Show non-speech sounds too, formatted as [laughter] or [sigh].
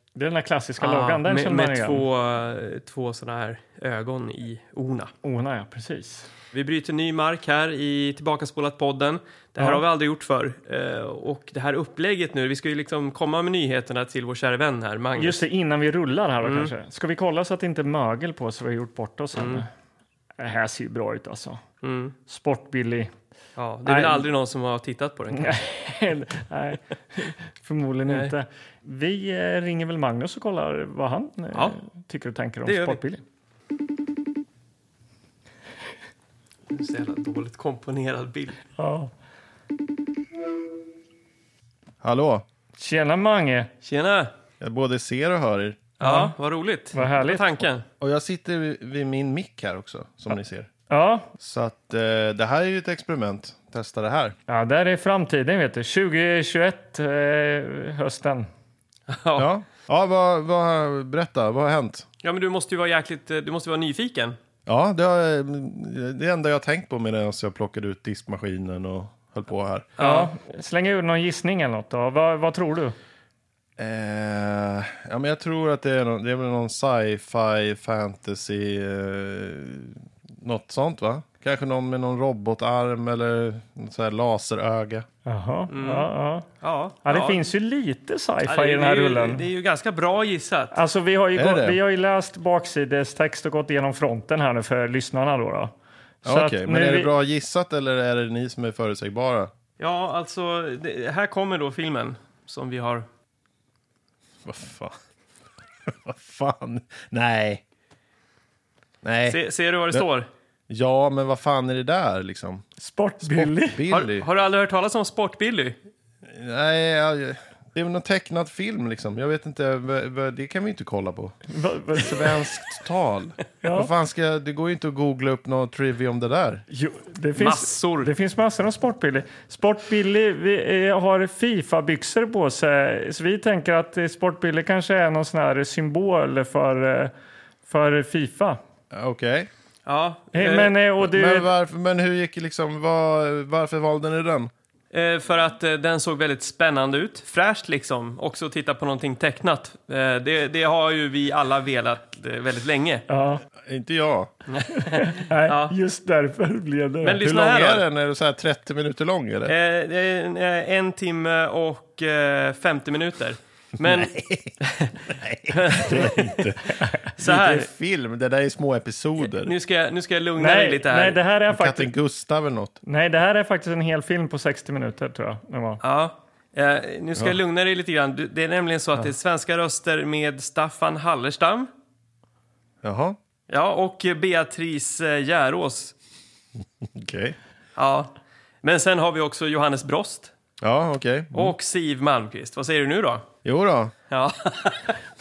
Det är den där klassiska Ah, loggan, den med, känner man med igen. två, eh, två sådana här ögon i orna? Oh, nej, precis. Vi bryter ny mark här i Tillbakaspolat-podden. Det här Ja. har vi aldrig gjort förr. Eh, och det här upplägget nu, vi ska ju liksom komma med nyheterna till vår kära vän här, Magnus. Just det, innan vi rullar här då Mm. kanske. Ska vi kolla så att det inte är mögel på så vi har gjort bort oss mm. Det här ser ju bra ut alltså. Mm. Sportbilly. Ja, det är väl Nej. aldrig någon som har tittat på den kanske? [laughs] nej, förmodligen Nej. inte. Vi eh, ringer väl Magnus och kollar vad han eh, Ja. tycker och tänker om Det gör vi. Sportbilly. Det är så jävla dåligt komponerad bild. Ja. Hallå! Tjena Mange! Tjena! Jag både ser och hör er. Ja, vad roligt. Vad härligt. Det var tanken. Och jag sitter vid- vid min mick här också, som ni ser. Ja, Så att eh, det här är ju ett experiment. Testa det här. Ja, där är framtiden, vet du. 2021, eh, hösten. Ja. Ja, ja vad, vad, berätta, vad har hänt? ja, men du måste ju vara jäkligt... eh, Du måste vara nyfiken. Ja, det, har, eh, det enda jag har tänkt på medan jag plockade ut diskmaskinen och höll på här. Ja. Släng ur någon gissning eller något. Då. Vad, vad tror du? Eh, ja, men jag tror att det är någon, det är väl någon sci-fi, fantasy, eh, något sånt va? Kanske någon med någon robotarm eller något så här laseröga. Jaha. Ja, ja. Mm. Ja, ja, det finns ju lite sci-fi Ja, det- i den här det är ju- rullen. Det är ju ganska bra gissat. Alltså, vi har, ju Är det gått, det? vi har ju läst baksidestext och gått igenom fronten här nu för lyssnarna. Då, då. Så Ja, att Okej, nu men är vi- det bra gissat eller är det ni som är förutsägbara? Ja, alltså, det, här kommer då filmen som vi har... Vad fan? [laughs] Vad fan? Nej. Nej. Se, ser du vad det Det- står? Ja, men vad fan är det där liksom? Sportbilly. Billy? Har, har du aldrig hört talas om Sport-Billy? Nej, jag, det är väl någon tecknad film liksom. Jag vet inte, v- v- det kan vi inte kolla på. [laughs] Va- va- Svenskt tal. Vad fan ska jag, det går ju inte att googla upp något trivia om det där. Jo, det finns, Massor. Det finns massor av Sportbilly. Sportbilly vi, eh, har Fifa-byxor på sig, så vi tänker att eh, Sportbilly kanske är någon sån här symbol för, eh, för Fifa. Ja, Okej. Ja. Eh, eh, Men, eh, och det, Men, varför, men hur gick liksom, var, varför valde ni den? Eh, för att eh, den såg väldigt spännande ut. Fräscht liksom. Också att titta på någonting tecknat. Eh, det, det har ju vi alla velat eh, väldigt länge. Ja, Inte jag. nej, Ja. just därför blev det Men det. Hur lyssna lång här är då. den? Är det så här 30 minuter lång eller? Eh, det är en- eh, en timme och eh, 50 minuter. Men... [laughs] så Det är här, film, det där är små episoder. nu ska, jag- nu ska jag lugna dig Nej, lite här. nej, det här är faktiskt, Katten Gustav eller något. nej, det här är faktiskt en hel film på 60 minuter tror jag. Det var. Ja. Eh, nu ska jag lugna dig lite grann. Du- Det är nämligen så att det är svenska röster med Staffan Hallerstam Jaha, ja, och Beatrice eh, Järås. okej. Ja. Men sen har vi också Johannes Brost Ja, okej. Mm. och Siv Malmqvist. Vad säger du nu då? Jo då, [laughs] Ja.